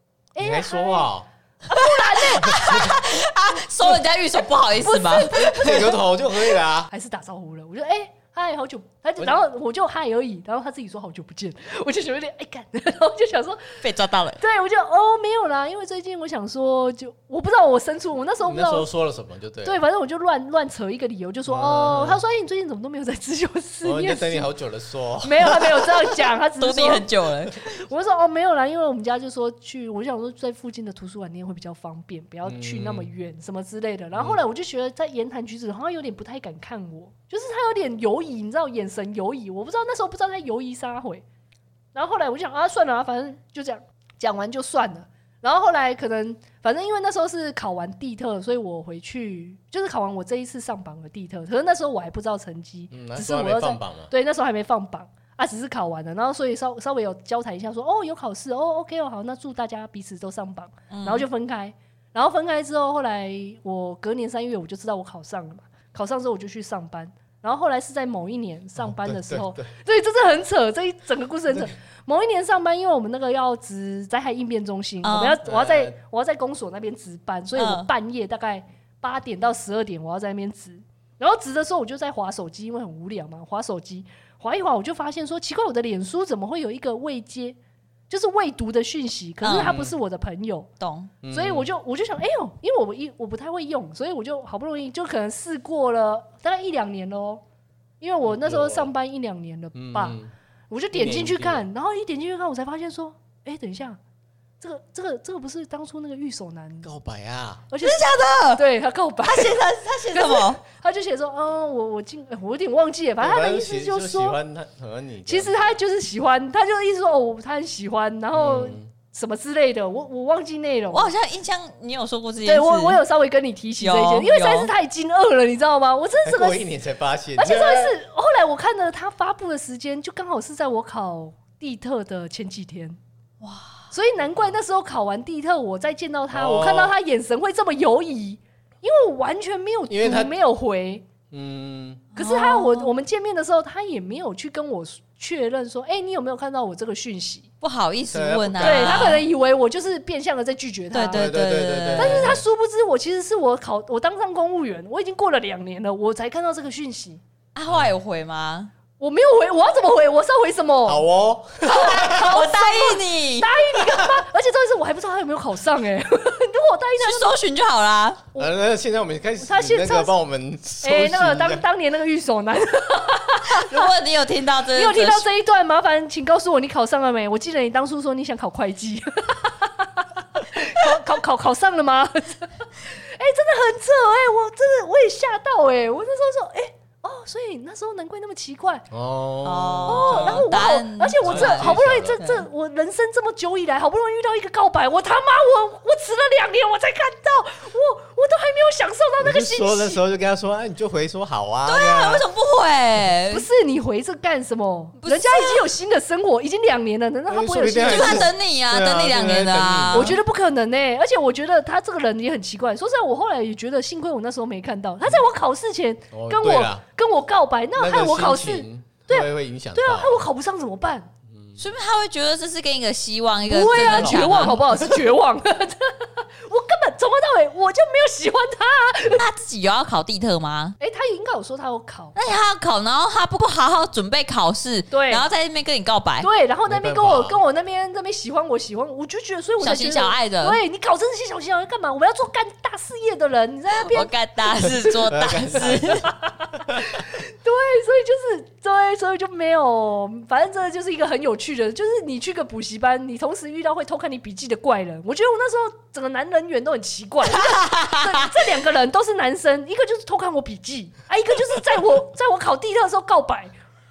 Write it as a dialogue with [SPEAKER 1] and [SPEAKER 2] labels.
[SPEAKER 1] 哎，
[SPEAKER 2] 你还说啊
[SPEAKER 1] 嗨
[SPEAKER 2] 话
[SPEAKER 3] 收人家玉手不好意思吗？
[SPEAKER 1] 哎
[SPEAKER 2] 哦，点个头就可以了啊。
[SPEAKER 1] 还是打招呼了。我就哎、嗨，好久，他就然后我就嗨而已，然后他自己说好久不见， 我就觉得有点哎干， 然后就想说，
[SPEAKER 3] 被抓到了，
[SPEAKER 1] 对我就哦没有啦，因为最近我想说，就我不知道我生出 我那时候不
[SPEAKER 2] 你
[SPEAKER 1] 知
[SPEAKER 2] 那时
[SPEAKER 1] 道
[SPEAKER 2] 候。说了什么就对了，
[SPEAKER 1] 对，反正我就乱乱扯一个理由，就说
[SPEAKER 2] 嗯
[SPEAKER 1] 哦，他说哎，你最近怎么都没有在自修室
[SPEAKER 2] 我
[SPEAKER 1] 念
[SPEAKER 2] 在
[SPEAKER 1] 书
[SPEAKER 2] 等？哦你好久了，说
[SPEAKER 1] 没有，他啊没有这样讲，他只
[SPEAKER 3] 躲
[SPEAKER 1] 是
[SPEAKER 3] 你
[SPEAKER 1] 说，
[SPEAKER 3] 很久了，
[SPEAKER 1] 我就说哦，没有啦，因为我们家就说去，我就想说在附近的图书馆念会比较方便，不要去那么
[SPEAKER 2] 嗯
[SPEAKER 1] 远什么之类的。然后后来我就觉得在言谈举止好像有点不太敢看我，就是他有点犹疑，你知道眼神犹疑，我不知道那时候不知道在犹疑啥回。然后后来我就想啊，算了啊，反正就这样，讲完就算了。然后后来可能反正因为那时候是考完地特，所以我回去就是考完我这一次上榜的地特，可是那时候我还不知道成绩，
[SPEAKER 2] 嗯，那
[SPEAKER 1] 只
[SPEAKER 2] 时
[SPEAKER 1] 是
[SPEAKER 2] 候还
[SPEAKER 1] 我
[SPEAKER 2] 没
[SPEAKER 1] 要在
[SPEAKER 2] 放榜嘛，
[SPEAKER 1] 对，那时候还没放榜啊，只是考完了，然后所以稍稍微有交谈一下说，哦有考试，哦 OK 哦好，那祝大家彼此都上榜，
[SPEAKER 3] 然
[SPEAKER 2] 嗯
[SPEAKER 1] 然后就分开，然后分开之后，后来我隔年三月我就知道我考上了嘛，考上之后我就去上班。然后后来是在某一年上班的时候，
[SPEAKER 2] 哦对，对
[SPEAKER 1] 对，这是很扯，这一整个故事很 扯。某一年上班，因为我们那个要值灾害应变中心，
[SPEAKER 3] 嗯
[SPEAKER 1] 我们要我要在、
[SPEAKER 2] 嗯
[SPEAKER 1] 我要在公所那边值班，所以我
[SPEAKER 3] 嗯
[SPEAKER 1] 半夜大概八点到十二点我要在那边值。然后值的时候我就在划手机，因为很无聊嘛，划手机划一划，我就发现说奇怪，我的脸书怎么会有一个未接，就是未读的讯息？可是他
[SPEAKER 2] 嗯
[SPEAKER 1] 不是我的朋友，
[SPEAKER 3] 懂，
[SPEAKER 2] 对
[SPEAKER 1] 所以我就我就想，哎呦，因为我一我不太会用，所以我就好不容易就可能试过了大概一两年喽，因为我那时候上班一两年了
[SPEAKER 2] 哦嗯
[SPEAKER 1] 吧。
[SPEAKER 2] 嗯
[SPEAKER 1] 我就点进去看，然后一点进去看，我才发现说，哎、等一下，这个这个这个不是当初那个御手男，
[SPEAKER 2] 告白啊，
[SPEAKER 1] 而且是假的，对他告白，
[SPEAKER 3] 他写什么？
[SPEAKER 1] 他就写说，嗯，我我进、哎我有点忘记了，反正他的意思
[SPEAKER 2] 就
[SPEAKER 1] 就是
[SPEAKER 2] 喜
[SPEAKER 1] 说，
[SPEAKER 2] 欢他和你这
[SPEAKER 1] 其
[SPEAKER 2] 样，
[SPEAKER 1] 实他就是喜欢，他就意思说，哦，他很喜欢，然后
[SPEAKER 2] 嗯
[SPEAKER 1] 什么之类的，我我忘记内容
[SPEAKER 3] 我。好像印象你有说过这件事，
[SPEAKER 1] 对我，我有稍微跟你提起这一些，
[SPEAKER 3] 有
[SPEAKER 1] 因为实在
[SPEAKER 3] 有
[SPEAKER 1] 是太惊愕了，你知道吗？我真
[SPEAKER 2] 才
[SPEAKER 1] 的整
[SPEAKER 2] 过
[SPEAKER 1] 个
[SPEAKER 2] 一年才发现，
[SPEAKER 1] 而且上一次后来我看了他发布的时间，就刚好是在我考地特的前几天。哇！所以难怪那时候考完地特，我再见到他，
[SPEAKER 2] 哦
[SPEAKER 1] 我看到他眼神会这么犹疑，因为我完全没有读
[SPEAKER 2] 因为他
[SPEAKER 1] 没有回。
[SPEAKER 2] 嗯，
[SPEAKER 1] 可是他
[SPEAKER 3] 哦
[SPEAKER 1] 我我们见面的时候，他也没有去跟我确认说，哎、你有没有看到我这个讯息？
[SPEAKER 3] 不好意思问啊，
[SPEAKER 1] 对他可能以为我就是变相的在拒绝他。
[SPEAKER 3] 对对对对对，
[SPEAKER 1] 但是他殊不知，我其实是我考我当上公务员，我已经过了两年了，我才看到这个讯息，
[SPEAKER 3] 他啊后来有回吗？
[SPEAKER 1] 我没有回，我要怎么回？我是要回什么？
[SPEAKER 2] 好哦，
[SPEAKER 3] 我答应你，去
[SPEAKER 1] 而且这一次我还不知道他有没有考上哎、 如果我答应
[SPEAKER 3] 搜寻就好啦。
[SPEAKER 2] 呃，那现在我们开始，
[SPEAKER 1] 他现
[SPEAKER 2] 那
[SPEAKER 1] 在
[SPEAKER 2] 个帮我们
[SPEAKER 1] 他，
[SPEAKER 2] 搜
[SPEAKER 1] 哎、
[SPEAKER 2] 寻一
[SPEAKER 1] 那个
[SPEAKER 2] 下
[SPEAKER 1] 当当年那个御手男，
[SPEAKER 3] 如果你有听到这，
[SPEAKER 1] 你有听到这一段？麻烦请告诉我你考上了没？我记得你当初说你想考会计， 考考考考上了吗？哎、 真的很扯哎、我真的我也吓到哎、我那时候说哎、哦，所以那时候难怪那么奇怪。
[SPEAKER 2] 哦
[SPEAKER 3] 哦
[SPEAKER 1] 然后我
[SPEAKER 3] 答
[SPEAKER 1] 好
[SPEAKER 3] 案，
[SPEAKER 1] 而且我这
[SPEAKER 2] 答案
[SPEAKER 1] 好不容易这
[SPEAKER 3] 揭晓
[SPEAKER 1] 这
[SPEAKER 3] 了
[SPEAKER 1] 我人生这么久以来，好不容易遇到一个告白，我他妈我我迟了两年我才看到，我我都还没有享受到那
[SPEAKER 2] 我
[SPEAKER 1] 个
[SPEAKER 2] 就
[SPEAKER 1] 信
[SPEAKER 2] 说
[SPEAKER 1] 息
[SPEAKER 2] 的。时候就跟他说，哎，你就回说好啊，
[SPEAKER 3] 对啊，为什么不回？
[SPEAKER 1] 不是你回这干什么？
[SPEAKER 3] 不是啊
[SPEAKER 1] 人家已经有新的生活，已经两年了，难道他
[SPEAKER 2] 哎
[SPEAKER 1] 不会有新的
[SPEAKER 2] 说
[SPEAKER 3] 就
[SPEAKER 1] 生
[SPEAKER 2] 不定还
[SPEAKER 3] 在
[SPEAKER 1] 活？
[SPEAKER 3] 等你啊，
[SPEAKER 2] 对啊
[SPEAKER 3] 等你两年的啊。
[SPEAKER 2] 对
[SPEAKER 1] 我觉得不可能呢、而且我觉得他这个人也很奇怪。说实在，我后来也觉得，幸亏我那时候没看到他在我考试前
[SPEAKER 2] 哦
[SPEAKER 1] 跟
[SPEAKER 2] 对
[SPEAKER 1] 我、
[SPEAKER 2] 啦
[SPEAKER 1] 跟我告白，啊那
[SPEAKER 2] 那
[SPEAKER 1] 害
[SPEAKER 2] 个
[SPEAKER 1] 哎我考
[SPEAKER 2] 心
[SPEAKER 1] 试，
[SPEAKER 2] 情
[SPEAKER 1] 对啊
[SPEAKER 2] 会会影响
[SPEAKER 1] 对啊，
[SPEAKER 2] 到
[SPEAKER 1] 害我考不上怎么办？
[SPEAKER 3] 说明他会觉得这是给你一个希望，一
[SPEAKER 1] 不
[SPEAKER 3] 个
[SPEAKER 1] 会
[SPEAKER 3] 正
[SPEAKER 1] 啊，
[SPEAKER 3] 能量
[SPEAKER 1] 绝望好不好？是绝 望。我根本从头到尾我就没有喜欢他。
[SPEAKER 3] 那自己有要考地特吗？
[SPEAKER 1] 哎、他应该有说他有考，
[SPEAKER 3] 那他要考，然后他不好好准备考试，
[SPEAKER 1] 对
[SPEAKER 3] 然后在那边跟你告白，
[SPEAKER 1] 对，然后那边跟
[SPEAKER 2] 没
[SPEAKER 1] 我
[SPEAKER 2] 办法啊
[SPEAKER 1] 跟我那边那边喜欢我喜欢，我就觉得，所以我才
[SPEAKER 3] 小
[SPEAKER 1] 觉
[SPEAKER 3] 情
[SPEAKER 1] 得
[SPEAKER 3] 小爱的，
[SPEAKER 1] 对你搞这些小情小爱干嘛？我们要做干大事业的人，你在那边
[SPEAKER 3] 我干大事 做
[SPEAKER 2] 啊
[SPEAKER 3] 大事，
[SPEAKER 1] 对，所以就是对，所以就没有，反正这就是一个很有趣的，就是你去个补习班，你同时遇到会偷看你笔记的怪人。我觉得我那时候整个男人缘都很奇怪，这这两个人都是男生，一个就是偷看我笔记，啊，一个就是在我在我考地特的时候告白。